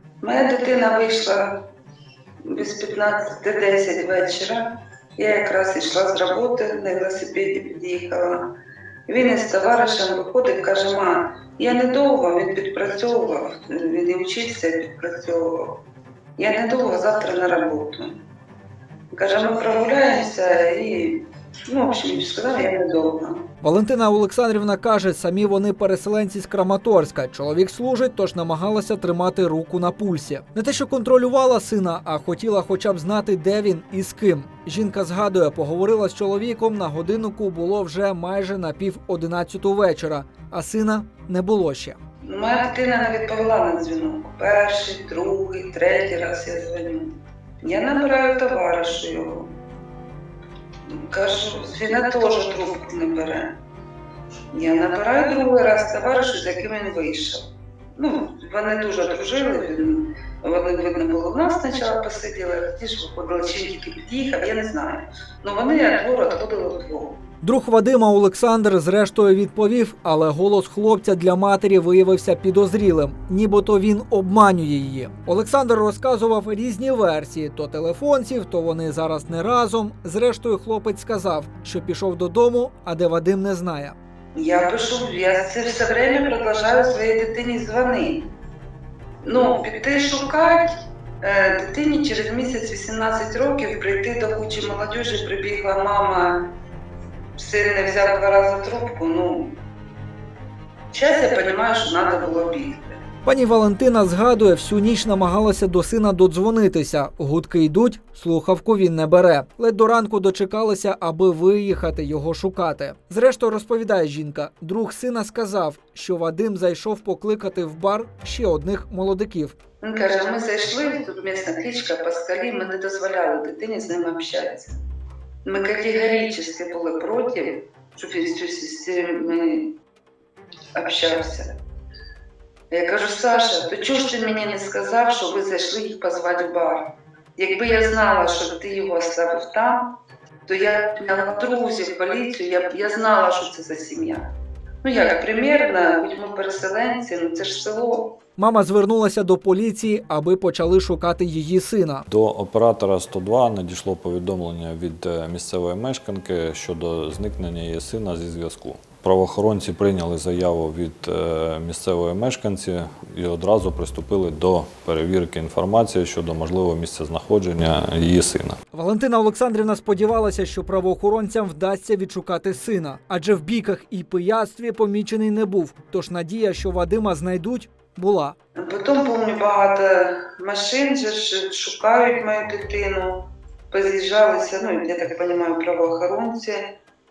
Моя дитина вийшла без 15-10 вечора. Я якраз йшла з роботи, на велосипеді під'їхала. Він із товаришем виходить, каже, ма, я недовго, він підпрацьовував, він і вчився, і підпрацьовував. Я недовго завтра на роботу. Каже, ми прогуляємося і, ну, в общем, сказав, я недовго. Валентина Олександрівна каже, самі вони переселенці з Краматорська. Чоловік служить, тож намагалася тримати руку на пульсі. Не те, що контролювала сина, а хотіла хоча б знати, де він і з ким. Жінка згадує, поговорила з чоловіком на годиннику було вже майже на пів одинадцяту вечора, а сина не було ще. Моя дитина не відповіла на дзвінок. Перший, другий, третій раз я дзвоню. Я набираю товаришу його. Кажу, він теж трубку не бере. Я набираю другий раз товаришу, з яким він вийшов. Ну, вони дуже дружили, він, вони, видно, було в нас спочатку посиділи, ті ж виходили, чи він тільки під'їхав, я не знаю. Ну вони від двору відходили вдвох. Друг Вадима Олександр зрештою відповів, але голос хлопця для матері виявився підозрілим, нібито він обманює її. Олександр розказував різні версії: то телефонців, то вони зараз не разом. Зрештою, хлопець сказав, що пішов додому, а де Вадим не знає. Я пишу, я це все время продовжую своїй дитині дзвонити. Ну, піти шукати е, дитині через місяць 18 років прийти до кучі молодіжі, прибігла мама, син не взяв два рази трубку. Ну, зараз я розумію, що треба було бігти. Пані Валентина згадує, всю ніч намагалася до сина додзвонитися. Гудки йдуть, слухавку він не бере. Ледь до ранку дочекалися, аби виїхати його шукати. Зрештою, розповідає жінка, друг сина сказав, що Вадим зайшов покликати в бар ще одних молодиків. Він каже, ми зайшли, тут місна кличка Паскалі, ми не дозволяли дитині з ними общатися. Ми категорично були проти, щоб він з цими общався. Я кажу, Саша, то чого ж ти мені не сказав, що ви зайшли їх позвати в бар? Якби я знала, що ти його оставив там, то я зняла друзів, поліцію, я я знала, що це за сім'я. Ну як, примірно, будьмо переселенці, ну це ж село. Мама звернулася до поліції, аби почали шукати її сина. До оператора 102 надійшло повідомлення від е, місцевої мешканки щодо зникнення її сина зі зв'язку. Правоохоронці прийняли заяву від е, місцевої мешканці і одразу приступили до перевірки інформації щодо можливого місцезнаходження її сина. Валентина Олександрівна сподівалася, що правоохоронцям вдасться відшукати сина, адже в бійках і пияцтві помічений не був. Тож надія, що Вадима знайдуть, була. Потім, пам'ятаю, багато машин же шукають мою дитину, поз'їжджалися, ну, я так розумію, правоохоронці.